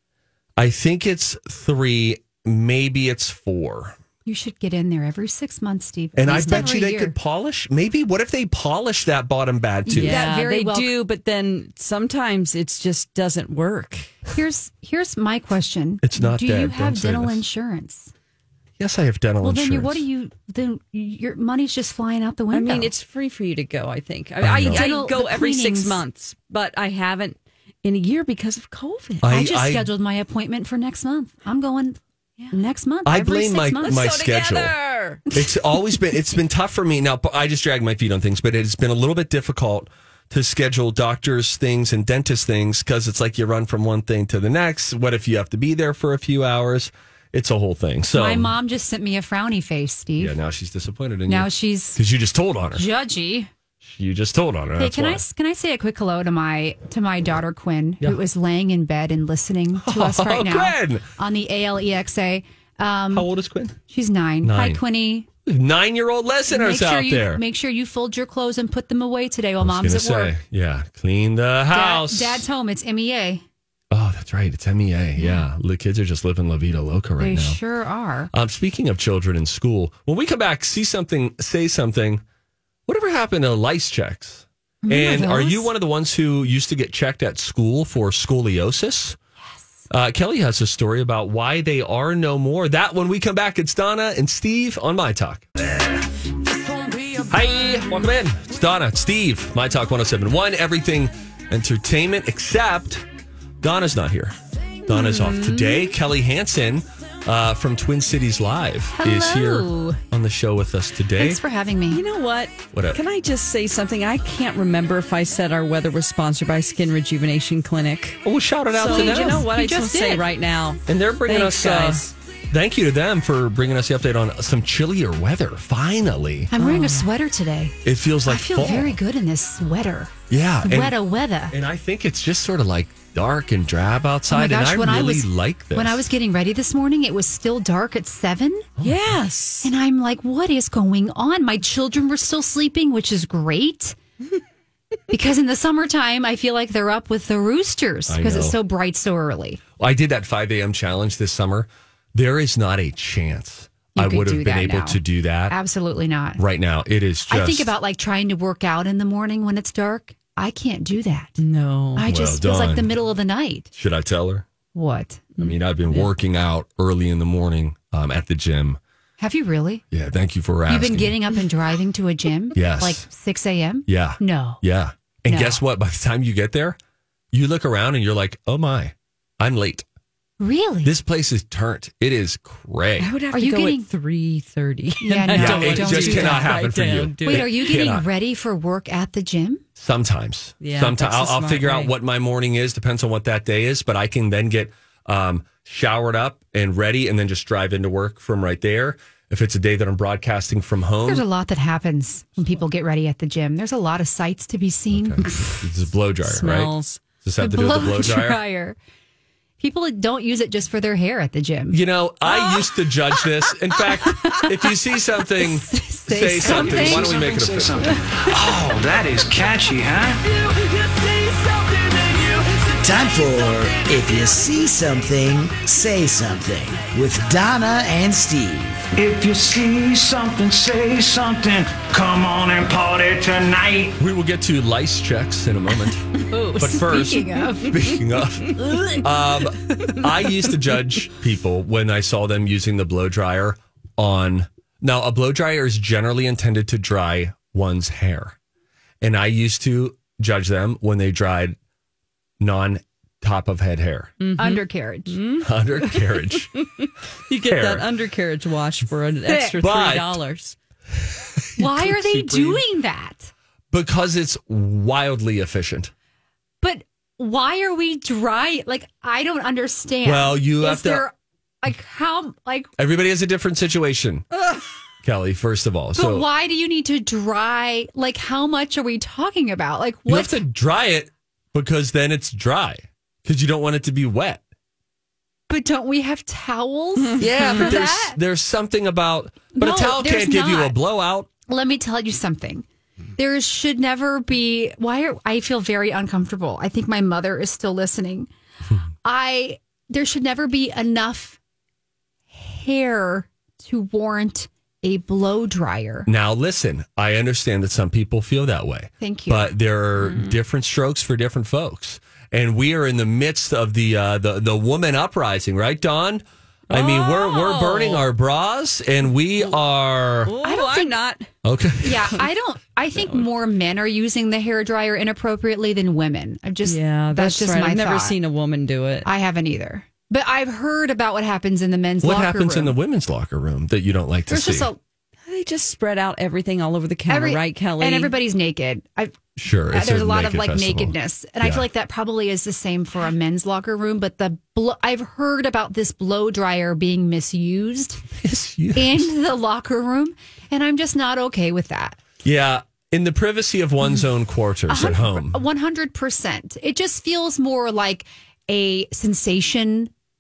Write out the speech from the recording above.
I think it's three, maybe it's four. You should get in there every six months, Steve. at And I least bet every you they year. could polish. Maybe what if they polish that bottom bad tooth? Yeah, That very they well- do, but then sometimes it's just doesn't work. Here's here's my question. It's not Do dead. you Don't have say dental this. insurance? Yes, I have dental well, insurance. then you, what do you? Then your money's just flying out the I window. mean, it's free for you to go. I think I, I I, know. I Dental- go the every six cleanings. months, but I haven't in a year because of COVID. I, I- just I- scheduled my appointment for next month. I'm going next month. I every blame six my- months. my Let's go schedule. together. It's always been it's been tough for me now. but I just drag my feet on things, but it's been a little bit difficult to schedule doctors' things and dentist things because it's like you run from one thing to the next. What if you have to be there for a few hours? It's a whole thing. So my mom just sent me a frowny face, Steve. yeah, now she's disappointed in now you she's because you just told on her. judgy. You just told on her. Hey, that's can why. I can I say a quick hello to my to my daughter Quinn, who is laying in bed and listening to us right Oh, now Quinn! on the ALEXA. Um, How old is Quinn? she's nine. Hi, Nine. Quinny. Nine year old listeners Make sure out you there. make sure you fold your clothes and put them away today while I was mom's at gonna work. say, Yeah, clean the Dad- house. dad's home. It's E MEA. Oh, that's right. It's MEA. Yeah. The kids are just living La Vida Loca right they now. sure are. Um, speaking of children in school, when we come back, see something, say something. Whatever happened to lice checks? Remember and are those? you one of the ones who used to get checked at school for scoliosis? Yes. Uh, Kelly has a story about why they are no more. That when we come back, it's Donna and Steve on My Talk. Hi, welcome in. It's Donna, it's Steve, My Talk 1071, everything entertainment, except Donna's not here. Donna's off today. Hmm. Kelly Hansen uh, from Twin Cities Live is Hello. here on the show with us today. Thanks for having me. You know what? What up? Can I just say something? I can't remember if I said our weather was sponsored by Skin Rejuvenation Clinic. Well, Oh, shout it out So to you them. know what? You I just just will say did. right now. And they're bringing Thanks, us. guys. Uh, thank you to them for bringing us the update on some chillier weather. Finally, I'm wearing a sweater today. it feels Oh. like I feel fall. very good in this sweater. Yeah, and- Weta weather. And I think it's just sort of like dark and drab Oh my outside, gosh, and when I I really was like this. when I was getting ready this morning, it was still dark at seven, Yes. and I'm like, "What is going on?" My children were still sleeping, which is great because in the summertime, I feel like they're up with the roosters I because it's know. so bright so early. I did that 5 a.m. challenge this summer. There is not a chance You I could would have do been that able now. to do that Absolutely not. right now. It is just. I think about like trying to work out in the morning when it's dark. I can't do that. No. I just feels like done. the middle of the night. Should I tell her? What? I mean, I've been working out early in the morning um, at the gym. Have you really? Yeah, thank you for asking. You've been getting up and driving to a gym? Yes. Like 6 a.m.? Yeah. No. Yeah. And No. guess what? By the time you get there, you look around and you're like, oh my, I'm late. Really? This place is turnt. It is cray. I would have Are to you go getting- at three thirty. Yeah, no, Yeah, it don't just do cannot that. happen for you. Wait, are you getting Cannot. ready for work at the gym? Sometimes. Yeah, Sometimes that's a I'll, I'll smart figure way. out what my morning is, depends on what that day is, but I can then get um, showered up and ready and then just drive into work from right there. If it's a day that I'm broadcasting from home, There's a lot that happens when people get ready at the gym. There's a lot of sights to be seen. it's a blow dryer, Smells. right? Just have to do with the blow dryer. People don't use it just for their hair at the gym. You know, I used to judge this. In fact, if you see something, say, something. something. Why don't we make it Say official? something. Oh, that is catchy, huh? Time for If You See Something, Say Something with Donna and Steve. If you see something, say something. Come on and party tonight. We will get to lice checks in a moment. but first, speaking of. speaking of, um, I used to judge people when I saw them using the blow dryer on. Now, a blow dryer is generally intended to dry one's hair. And I used to judge them when they dried non top of head hair, Mm. Undercarriage. Mm-hmm. undercarriage. You get Hair. that uh, undercarriage wash for an Thick. extra But- three dollars. Why could are they see breathe. doing that? because it's wildly efficient. But why are we dry? Like, I don't understand. Well, you Is have to- there- Like, how, like, Everybody has a different situation, ugh. Kelly, first of all. but so why do you need to dry? Like, how much are we talking about? Like, you have what's to dry it because then it's dry because you don't want it to be wet. But don't we have towels? Yeah, for but there's that? there's something about but No, a towel there's can't give you a not. blowout. Let me tell you something. There should never be. Why are, I feel very uncomfortable. I think my mother is still listening. I there should never be enough hair to warrant a blow dryer. Now listen, I understand that some people feel that way. Thank you. But there are Mm-hmm. different strokes for different folks. And we are in the midst of the uh, the the woman uprising, right, Don? I mean, we're we're Oh. burning our bras and we are I don't think, am not. okay. Yeah, I don't. I think more men are using the hair dryer inappropriately than women. I'm just Yeah, that's, that's, just right. my I've never thought. seen a woman do it. I haven't either. But I've heard about what happens in the men's What locker happens room. in the women's locker room that you don't like to There's see? just a They just spread out everything all over the counter, every right, Kelly? and everybody's naked. I've sure, Uh, it's there's a, lot of naked like festival. nakedness, and I Yeah. feel like that probably is the same for a men's locker room. But the blo- I've heard about this blow dryer being misused in the locker room, and I'm just not okay with that. Yeah, in the privacy of one's own quarters at home. One hundred percent. It just feels more like a sensation